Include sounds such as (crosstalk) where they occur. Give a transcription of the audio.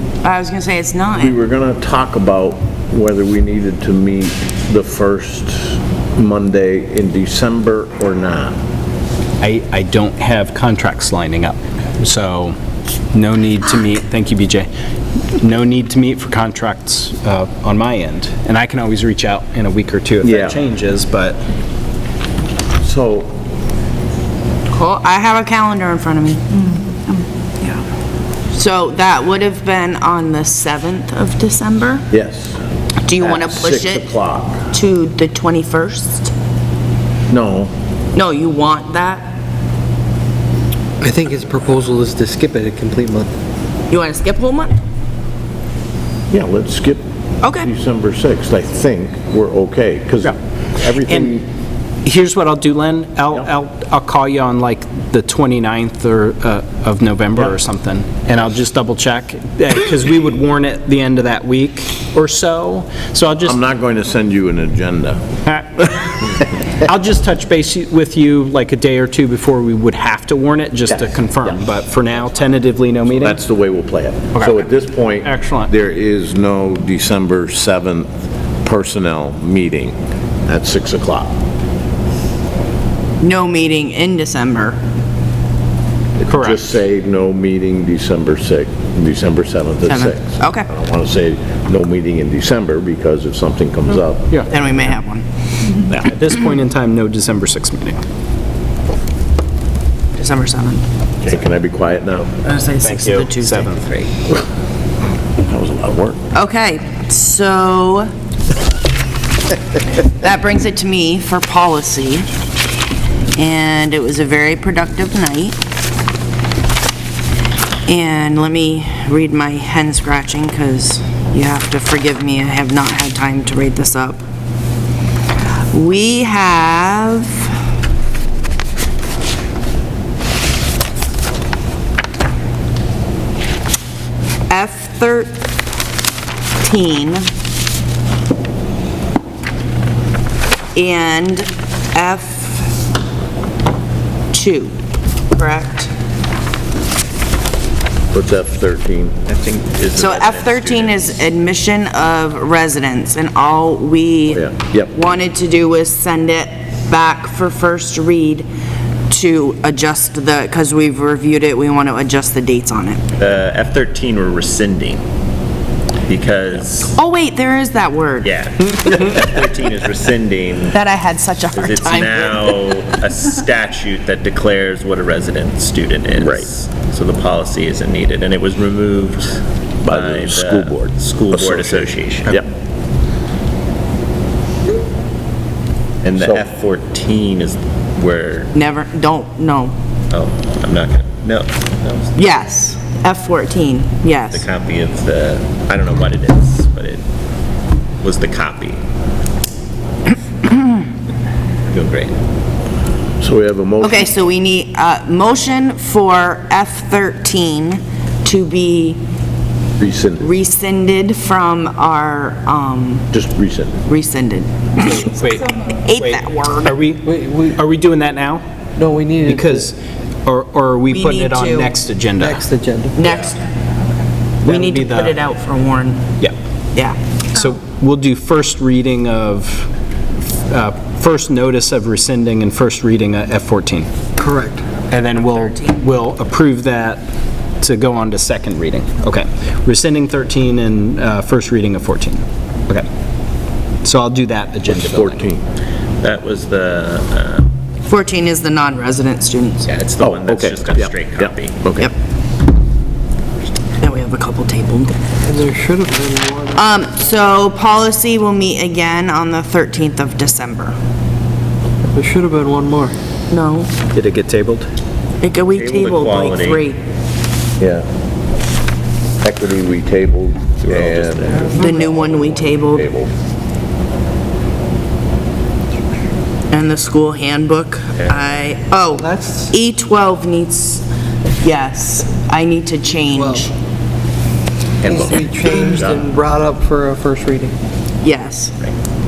I was gonna say it's not. we were going to talk about whether we needed to meet the first Monday in December or not. I, I don't have contracts lining up, so no need to meet, thank you, BJ. No need to meet for contracts uh, on my end. And I can always reach out in a week or two if Yeah. that changes, but So Cool. I have a calendar in front of me. Mm-hmm. So that would have been on the 7th of December. Yes. Do you want to At push Six it o'clock. to the 21st? No, No, you want that? I think his proposal is to skip it a complete month. You want to skip a whole month? yeah, let's skip Okay. December 6th. I think we're okay, because everything, And here's what I'll do, Len. I'll, Yeah. I'll, I'll call you on like the 29th or, uh, of November Yeah. or something, and I'll just double check, because we would warn it the end of that week or so, so I'll just, I'm not going to send you an agenda. I'll just touch base with you like a day or two before we would have to warn it, just to Yes, confirm, but for now, tentatively, no meeting. That's the way we'll play it. Okay. So at this point. Excellent. There is no December 7th personnel meeting at 6 o'clock. No meeting in December. Correct. Just say no meeting December 6th, December 7th at Seventh. 6. Okay. I don't want to say no meeting in December because if something comes up. Yeah. Then we may have one. At this point in time, no December 6th meeting. December 7th. Hey, can I be quiet I now? was gonna say 6th to you. Tuesday. Seventh. Three. That was a lot of work. Okay, so that brings it to me for policy. And it was a very productive night. And let me read my hen scratching because you have to forgive me, I have not had time to read this up. We have F13 and F2, correct? What's F-13? I think. is So it- F13 is admission of residents, and all we Oh, Yeah, yep. wanted to do was send it back for first read to adjust the, because we've reviewed it, we want to adjust the dates on it. The F-13 we're rescinding because, Oh, wait, there is that word. yeah, F-13 is rescinding That I had such a hard time with. because it's now a statute that declares what a resident student is. Right. So the policy isn't needed, and it was removed By by the the... school board School Board association. Association. Yep. And the So- F-14 is where, Never, don't, no. oh, I'm not gonna, no, that was Yes, F14, the yes. copy of the, I don't know what it is, but it was the copy. (coughs) Doing great. So we have a motion. Okay, so we need a motion for F13 to be Rescind, rescinded from our, um, just rescind. rescinded. Wait, Hate that word. are we, are we doing that now? No, we need it Because, or or are we We putting need it on to- next agenda? next agenda. Next, we That'll need to be the- put it out for Warren. Yeah. Yeah. So we'll do first reading of, uh, first notice of rescinding and first reading of F-14. Correct. And then we'll, we'll approve that to go on to second reading. Okay. Rescinding 13 and uh, first reading of 14. Okay. So I'll do that agenda building. 14. That was the, uh, 14 is the non-resident students. yeah, it's the one that's Oh, okay, just got a yeah, straight yeah. copy. Okay. Yep. Now we have a couple tabled. And there should have been one. Um, so policy will meet again on the 13th of December. There should have been one more. No, Did it get tabled? it could, we Table tabled like equality. three. Yeah. Equity we tabled and The new one we tabled tabled. and the school handbook. I, oh, That's- E12 needs, yes, I need to change. Needs to be changed and brought up for a first reading. Yes.